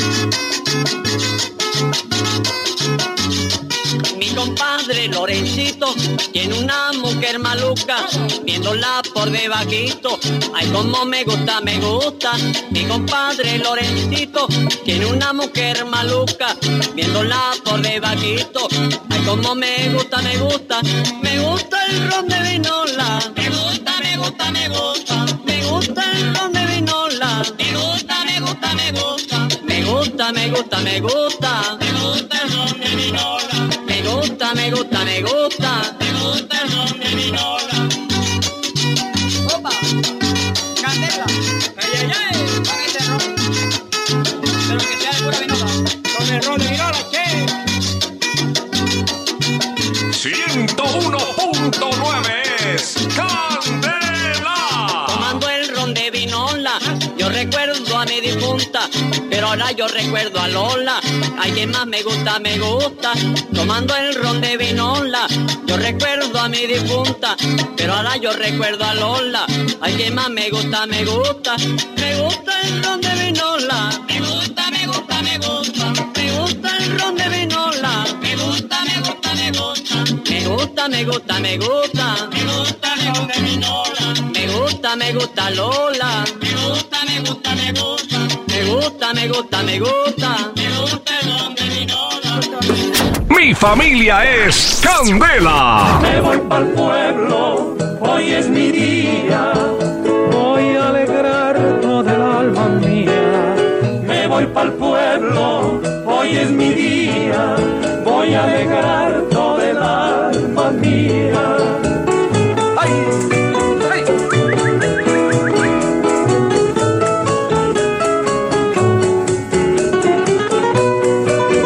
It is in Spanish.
Tiene una mujer maluca, viéndola por debajito. Ay, como me gusta, me gusta. Mi compadre Lorencito tiene una mujer maluca, viéndola por debajito. Ay, como me gusta, me gusta. Me gusta el ron de vinola. Me gusta, me gusta, me gusta. Me gusta el ron de vinola. Me gusta, me gusta, me gusta. Me gusta, me gusta, me gusta. Me gusta me gusta, me gusta. Me gusta el ron de vinola. Opa, candela. Ay, ay, ay, con ese ron. Pero que sea de pura vinola. Con el ron de vinola, che. 101.9 es Candela. Ahora yo recuerdo a Lola. Ay, más me gusta, me gusta. Tomando el ron de vinola, yo recuerdo a mi difunta, pero ahora yo recuerdo a Lola. Ay, más me gusta, me gusta. Me gusta el ron de vinola. Me gusta, me gusta, me gusta. Me gusta el ron de vinola. Me gusta, me gusta, me gusta. Me gusta, me gusta, me gusta. Me gusta el ron vinola. Me gusta, me gusta Lola. Me gusta, me gusta, me gusta. Me gusta, me gusta, me gusta. Me gusta el ron de vinola. Mi familia es Candela. Me voy pa'l pueblo, hoy es mi día. Voy a alegrar todo el alma mía. Me voy pa'l pueblo, hoy es mi día. Voy a alegrar todo el alma mía.